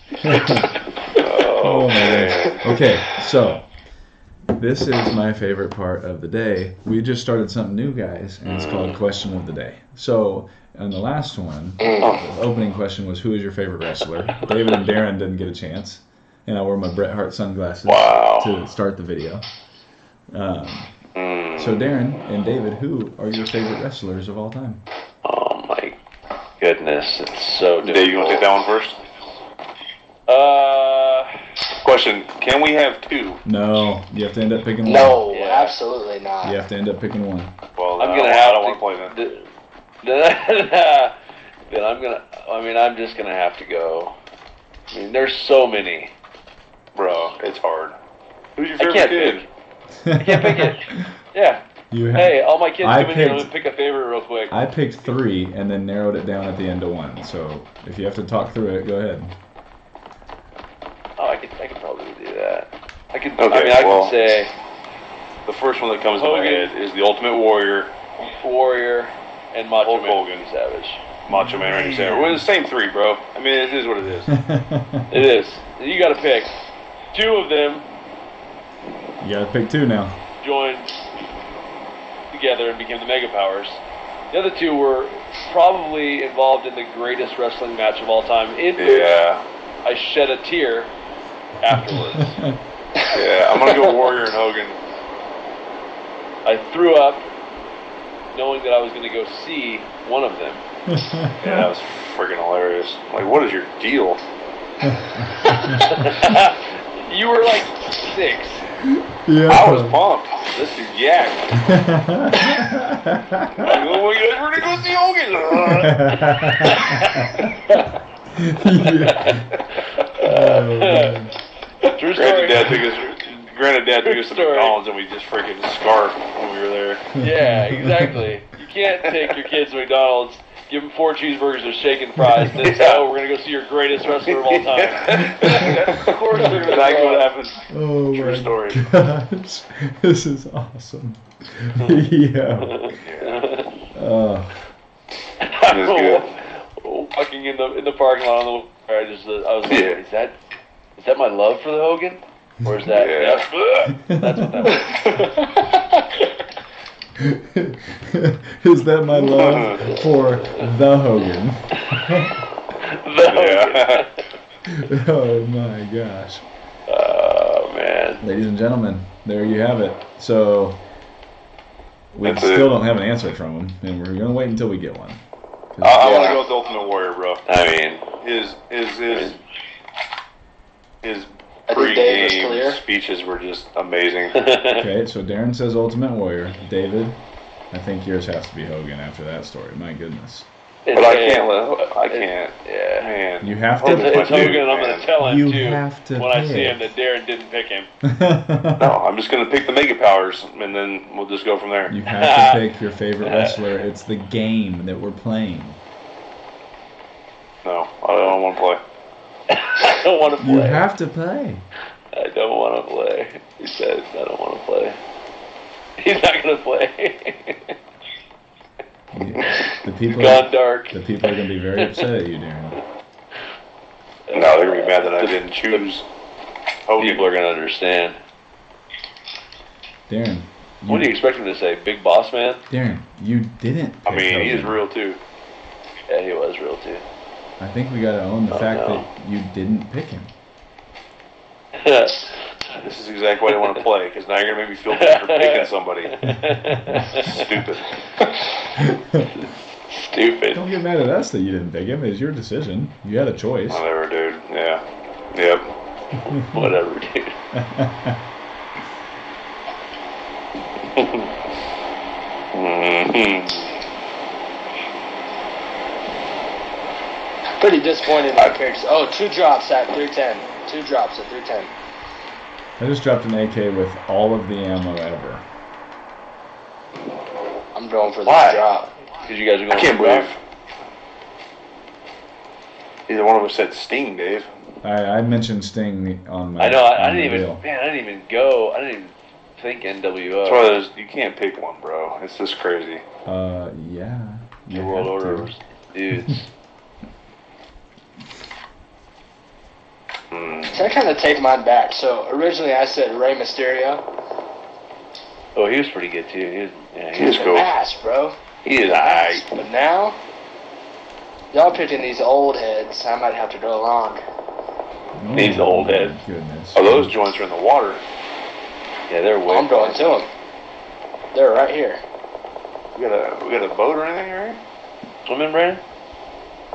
oh my gosh. Okay, so this is my favorite part of the day. We just started something new, guys, and it's called Question of the Day. So, on the last one, the opening question was, "Who is your favorite wrestler?" David and Darren didn't get a chance, and I wore my Bret Hart sunglasses Wow. to start the video. Um, Mm. So, Darren and David, who are your favorite wrestlers of all time? Oh my goodness, it's so difficult. Dave, you want to take that one first? Uh, Question: Can we have two? No, you have to end up picking one. No, Yeah. absolutely not. You have to end up picking one. Well, I'm I gonna have I don't to. want to play then. th- th- then I'm gonna. I mean, I'm just gonna have to go. I mean, there's so many. Bro, it's hard. Who's your I favorite can't kid? I can't pick it. Yeah. You have, Hey, all my kids I come in here. picked- Let me pick a favorite real quick. I picked three and then narrowed it down at the end to one. So if you have to talk through it, go ahead. Oh, I could. I could probably do that. I could. Okay, I mean, I well- could say The first one that comes to my head is the Ultimate Warrior, Warrior and Macho Hulk Man Hogan. Savage. Macho Man, Randy Savage. Well, it's the same three, bro. I mean, it is what it is. It is. You got to pick. Two of them you gotta pick two now. joined together and became the Mega Powers. The other two were probably involved in the greatest wrestling match of all time. In which Yeah, I shed a tear afterwards. yeah. I'm gonna go Warrior and Hogan. I threw up, knowing that I was going to go see one of them. Yeah, that was freaking hilarious. Like, what is your deal? you were like six. Yeah. I was pumped. This is yak. Like, oh my God, we're gonna go see Hogan. oh, man. True story. Granted, Dad took us. Granted, took us to McDonald's and we just freaking scarfed when we were there. Yeah, exactly. You can't take your kids to McDonald's, give them four cheeseburgers and shake and fries, and then say, Yeah. "Oh, we're gonna go see your greatest wrestler of all time." of course, they're gonna Exactly what up. happened. Oh True story. gosh. This is awesome. yeah. Oh. That's good. Walking in the in the parking lot on the I just uh, I was like, Yeah. is that is that my love for the Hogan, or is that Yeah. that's what that was. Is that my love for the Hogan? The Hogan. Oh my gosh. Oh man. Ladies and gentlemen, there you have it. So we That's still it. don't have an answer from him, and we're gonna wait until we get one. I, I want Yeah. to go with the Ultimate Warrior, bro. I mean, His his his his I think Dave was clear. pre-game speeches were just amazing. okay, so Darren says Ultimate Warrior. David, I think yours has to be Hogan after that story. My goodness, But I can't let I can't. Yeah. Man, you have to. my It's Hogan, dude, and I'm gonna tell him You too have to when I see him that Darren didn't pick him. No, I'm just gonna pick the Mega Powers, and then we'll just go from there. you have to pick your favorite wrestler. It's the game that we're playing. No, I don't want to play. I don't want to play. You have to play. I don't want to play. He says I don't want to play. He's not gonna play. You- The people, Gone dark. the people are gonna be very upset at you, Darren. No, they're gonna be mad that I didn't choose Hogan. People are gonna understand. Darren, What do you expect him to say? Big boss man? Darren, you didn't. I pick mean, he is real too. Yeah, he was real too. I think we gotta own the Oh, fact no. that you didn't pick him. This is exactly why I want to play, because now you're gonna make me feel bad for picking somebody. Stupid. Stupid. Don't get mad at us that you didn't pick him. It's your decision. You had a choice. Whatever, dude. Yeah. Yep. Whatever, dude. hmm Pretty disappointed in my characters. Oh, two drops at 310. Two drops at 310. I just dropped an AK with all of the ammo ever. I'm going for the Why? drop. Because you guys are going. I can't believe drop? either one of us said Sting, Dave. I, I mentioned Sting on my. I know. I, I didn't the even. reel. Man, I didn't even go. I didn't even think It's NWO. one of those, you can't pick one, bro. It's just crazy. Uh, yeah. The you World Order dudes. So I kind of take mine back. So originally I said Rey Mysterio. oh, he was pretty good too. He was, yeah, he He was was cool. Ass, bro. He is alright. But now, y'all picking these old heads. I might have to go along. Oh, These old heads. Goodness. Oh, those joints are in the water. Yeah, they're way. I'm going to them. They're right here. We got a we got a boat or anything right? Swimming, Brandon?